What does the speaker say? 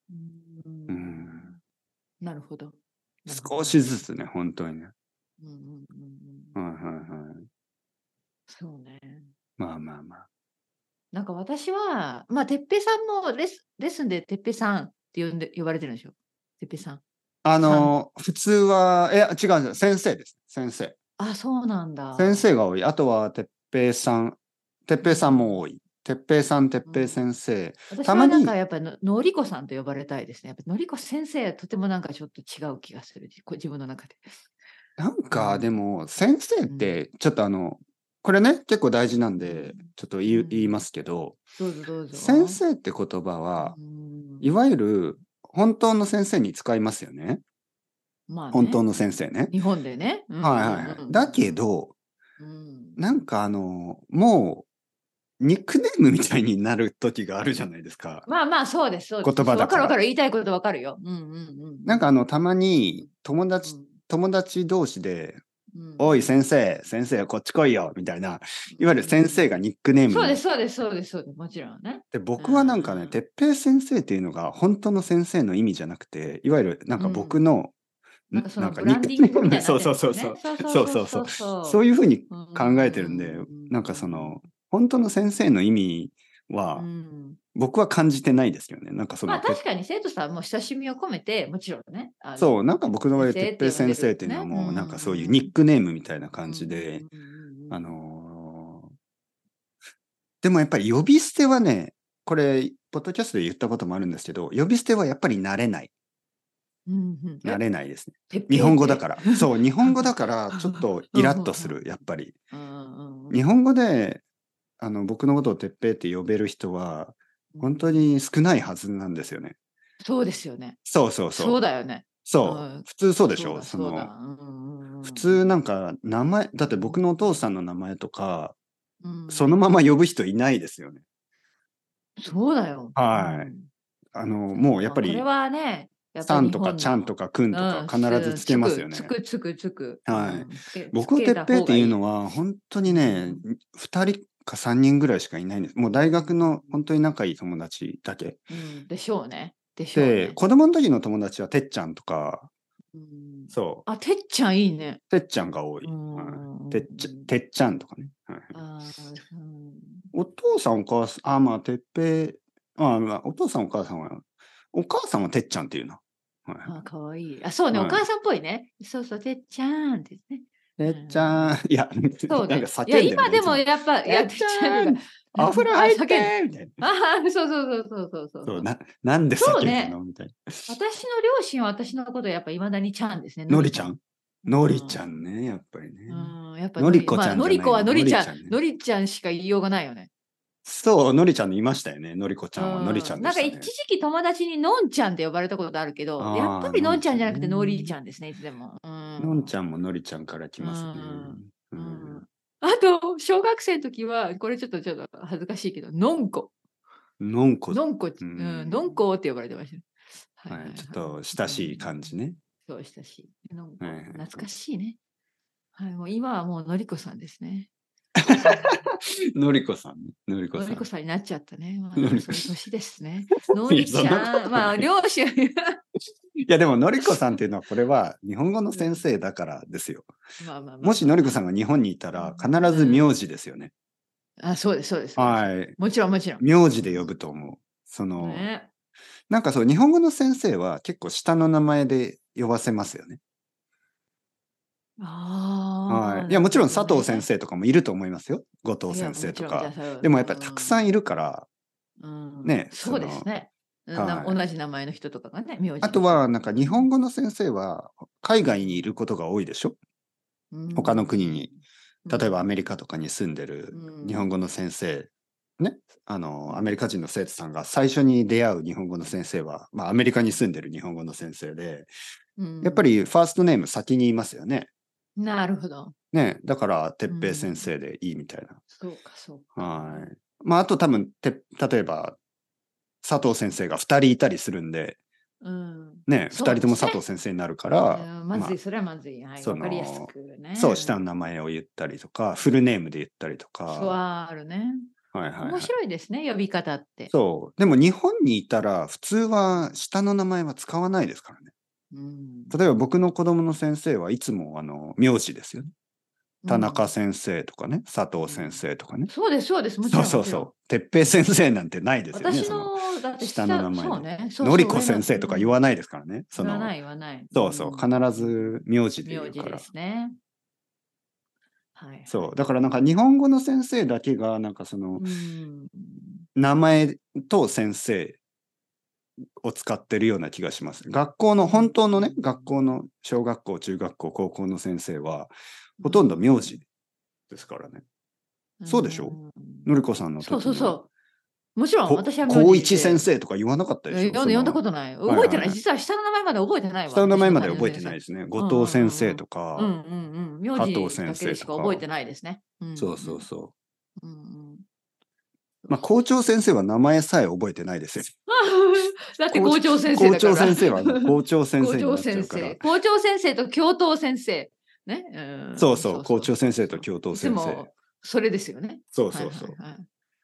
うんん。なるほど。なるほど少しずつね、本当にね。うんうんうんうはいんはいはい。そうね。まあまあまあ。なんか私は、まあ、てっぺいさんもレッスレッスンでてっぺいさんって呼んで呼ばれてるんでしょ。てっぺいさん。あの、普通は、え、違うんですよ先生です。先生。あ、そうなんだ。先生が多い。あとは、てっぺいさん。てっぺいさんも多い。鉄平さん、鉄平先生。私たはまになんかやっぱりののりこさんと呼ばれたいですね。やっぱりのりこ先生はとてもなんかちょっと違う気がする。こ自分の中で。なんか、うんでも、先生って、ちょっとあの、これね、結構大事なんで、ちょっと言い,、うん言いますけど、どうぞどうぞ。先生って言葉は、うんいわゆる、本当の先生に使いますよね。まあね本当の先生ね。日本でね。うんはいはいはい。だけ、ど、うんなんかあの、もう、ニックネームみたいになる時があるじゃないですか。まあまあそうです。そうです言葉だわかからるわかる。言いたいことわかるよ。うんうんうん。なんかあの、たまに友達、う友達同士で、ん、うんおい先生、先生こっち来いよ、みたいな、いわゆる先生がニックネームにそうなでっす、そうです、そうです、そうです。もちろんね。て、僕はなんかうね、んてっぺい先生っていうのが本当の先生の意味じゃなくて、いわゆるなんか僕の、なんかそなのんかブニッランクデネィングーみム、たいになってるんですそようねそうそうそう。そうそうそうそう。そういうふうにうん考えてるんで、なんかその、本当の先生の意味うは、ん僕は感じてないですよね。なんかその、まあ確かに生徒さんも親しみを込めて、もちろんね。あのそう、なんか僕の場合、哲先平生先生っって呼んでるていうのはねもう、うんなんかそういうニックネームみたいな感じで、、うんうんうんあのーでもやっぱり呼び捨てはね、これ、ポッドキャストで言ったこともあるんですけど、呼び捨てはやっぱり慣れない。うんうん慣れないですね。てっぺいって日本語だから。そう、日本語だ から、ちょっとイラッとする、やっぱり。うんうんうん日本語で、あの、僕のことを哲平って呼べる人は、本当に少ないはずなんですよね。そうですよね。そうそうそう。そうだよね。。そううん普通そうでしょだそそうのだ、うんうんうん普通なんか名前、だって僕のお父さんの名前とか、うんそのまま呼ぶ人いないですよね。そうだよ。はいうんあの、もうやっぱまあこりれ、はね、やっぱさりん日と本かちゃんとのかくんとか必ずつけますよねつ。くつくつくつく。はいうん。つけ僕をつてけったぺいっていう方のは、本当にね、2人か3人ぐらいしかいないんです。もう大学の本当に仲いい友達だけ。がいい、うんでしょうね。でしょうねで、。子供の時の友達はてっちゃんとか、うんそあ、てっちゃんいいね。う、てっちゃんが多い。はいてっちゃてっちゃんとかね。はいあーうんお父さんお母さん、あ、まあ、てっぺい、あ、まあ、お父さんお母さんは、お母さんはてっちゃんっていうな。はあ、かわいい。あ、そうね、はいお母さんっぽいね。そうそう、てっちゃんってね。い、てっちゃん、 いや、そうなんねか叫ん。いでや、るね今でもいつやっぱ、いやてっちゃん、お風呂入っ。てっちゃてんみたいな。あ叫んであ、そうそうそうそうそうそ、そうう。な、なんで叫そぶうねのみたい私の両親は私のことやっぱいまだにちゃんですね。な。のりちゃんのりちゃん。んね、やっぱりね。うん、やっぱのりこちゃんまじゃなあのいりこはのりちゃのりちゃんねん、のりちゃんしか言いようがないよね。そう、のりちゃんのいましたよね。のりこちゃんはうのりちゃんでなんした、かね。一時期友達にのんちゃんって呼ばれたことあるけど、あーやっぱりのんちゃんじゃなくてののんちゃんりちゃんですね、いつでも。うんのんちゃんものりちゃんから来ますね。ううんんあと、小学生の時は、これちょっとちょっと恥ずかしいけど、のんこ。のんこ、のんこ、ううんん、のんこって呼ばれてましたね。ははい、ちょっと親しい感じ。ね。うんそう、親しい。のんこはいはい懐かしいね。はい、もう今はもうのりこさんですね。のりこさんね。のりこのさりんこ。さんになっちゃったね。まあ、のそういりうこさん年で すね。のりちそんなことゃん、まあ、両親、いやでものりこさんっていうのはこれは日本語の先生だからですよ。まあまあまあもしのりこさんが日本にいたら必ず名字ですよね。あ、そうです、そうです。はい。もちろん、もちろん。名字で呼ぶと思う。その、ね、なんかそう日本語の先生は結構下の名前で呼ばせますよね。ああ、はい。いやもちろん佐藤先生生とかもいると思いますよ。後藤先生とか。。でもやっぱりたくさん、んいるから、うんねそうですね。うんなはい同じ名前の人とかがね、名字の人あとはなんか日本語の先生は海外にいることが多いでしょ他の国に。うん例えばアメリカとかに住んでる日本語の先生、ね、あの、アメリカ人の生徒さんが最初に出会う日本語の先生は、まあアメリカに住んでる日本語の先生で、やっぱ、りファーストネーム先に言いますよね。うんなるほど。ね、だから、てっぺい先生でいいみたいそうか、そうか。な。はい。まああと多分、て、例えば、佐藤先生が2人いたりするんで、うん。ね、2そうですね人とも佐藤先生になるから、うんまずまあい、それはまずい。はい、そわのかりやすくね。そう、下の名前を言ったりとか、フルネームで言ったりとそうか、あるね。はいはい、は面い。白いですね、呼び方って。そう。でも日本にいたら普通は下の名前は使わないですからね。うん例えば僕の子供の先生はいつもあの名字ですよね。田中先生とかね、佐藤先生とかねうん。そうです、そうです。もちそろうんそうそう。鉄平先生なんてないでもすよちろんね。その私の、だって下の名前そうでね。そうのりこ先生とか言わない。ないですからね。そ言わのない、言わない。そうそう。必ず名字で名言う字かでら。すね。はい。そう。だからなんか日本語の先生だけが、なんかそのうん。名前と先生を使ってるような気がします。学校の本当のね、学校の小学校、中学校、高校の先生は、ほとんど名字ですからね。そうでしょのりこさんの時そもうそうそう。もちろんこ私は名字で高一先生とか言わなかったでしょえ読んで読んだこととない。いはい覚えてない。実は下の名前まで覚えてないわ。下の名前まで覚えてないですね。んうん後藤先生とか、うんうんうん。名字加藤先だけ生でとかしか覚えてないですね。んそうそうそう。うんうん。まあ、校長先生は名前さえ覚えてないですよ。だって校長先生校だから。長先生はね、校長先生校にな長っちゃ先うから生。。校長先生と教頭先生。ね。うんそうそう、校長先生と教頭先いつ生も。それですよね。そうそうそう。はいはいはいはい